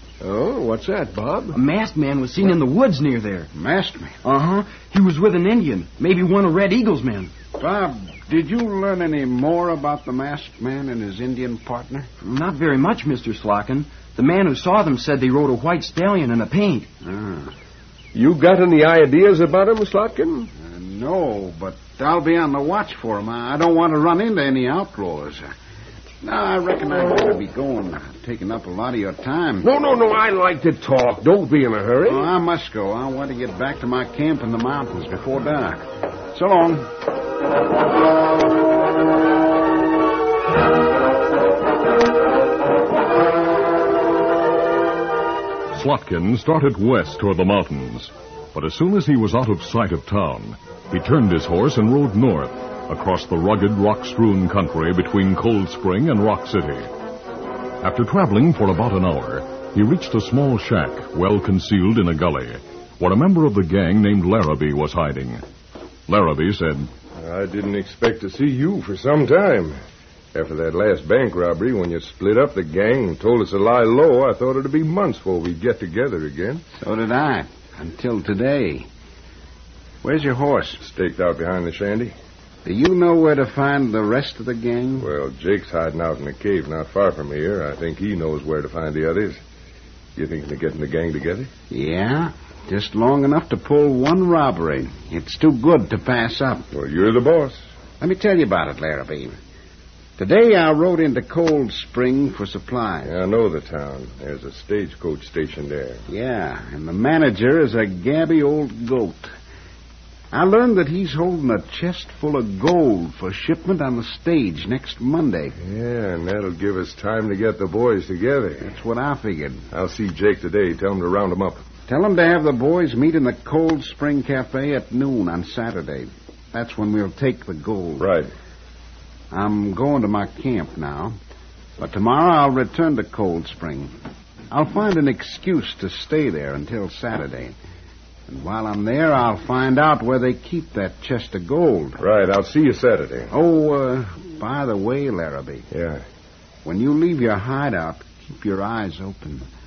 Oh, what's that, Bob? A masked man was seen in the woods near there. Masked man. Uh huh. He was with an Indian, maybe one of Red Eagle's men. Bob, did you learn any more about the masked man and his Indian partner? Not very much, Mr. Slockin. The man who saw them said they rode a white stallion in a paint. Ah, You got any ideas about him, Slotkin? uh, no, but I'll be on the watch for him. I I don't want to run into any outlaws. No, I reckon I gotta be going. Taking up a lot of your time. No, no, no. I like to talk. Don't be in a hurry. Oh, I must go. I want to get back to my camp in the mountains before dark. So long. Slotkin started west toward the mountains, but as soon as he was out of sight of town, he turned his horse and rode north across the rugged, rock strewn country between Cold Spring and Rock City. After traveling for about an hour, he reached a small shack well concealed in a gully where a member of the gang named Larrabee was hiding. Larrabee said, I didn't expect to see you for some time. After that last bank robbery, when you split up the gang and told us to lie low, I thought it'd be months before we'd get together again. So did I, until today. Where's your horse? Staked out behind the shanty. Do you know where to find the rest of the gang? Well, Jake's hiding out in a cave not far from here. I think he knows where to find the others. You thinking of getting the gang together? Yeah, just long enough to pull one robbery. It's too good to pass up. Well, you're the boss. Let me tell you about it, Larrabee. Today I rode into Cold Spring for supplies. I know the town. There's a stagecoach station there. Yeah, and the manager is a gabby old goat. I learned that he's holding a chest full of gold for shipment on the stage next Monday. Yeah, and that'll give us time to get the boys together. That's what I figured. I'll see Jake today. Tell him to round 'em up. Tell 'em to have the boys meet in the Cold Spring Cafe at noon on Saturday. That's when we'll take the gold. Right. I'm going to my camp now, but tomorrow I'll return to Cold Spring. I'll find an excuse to stay there until Saturday. And while I'm there, I'll find out where they keep that chest of gold. Right. I'll see you Saturday. Oh, uh, by the way, Larrabee, Yeah. when you leave your hideout, keep your eyes open.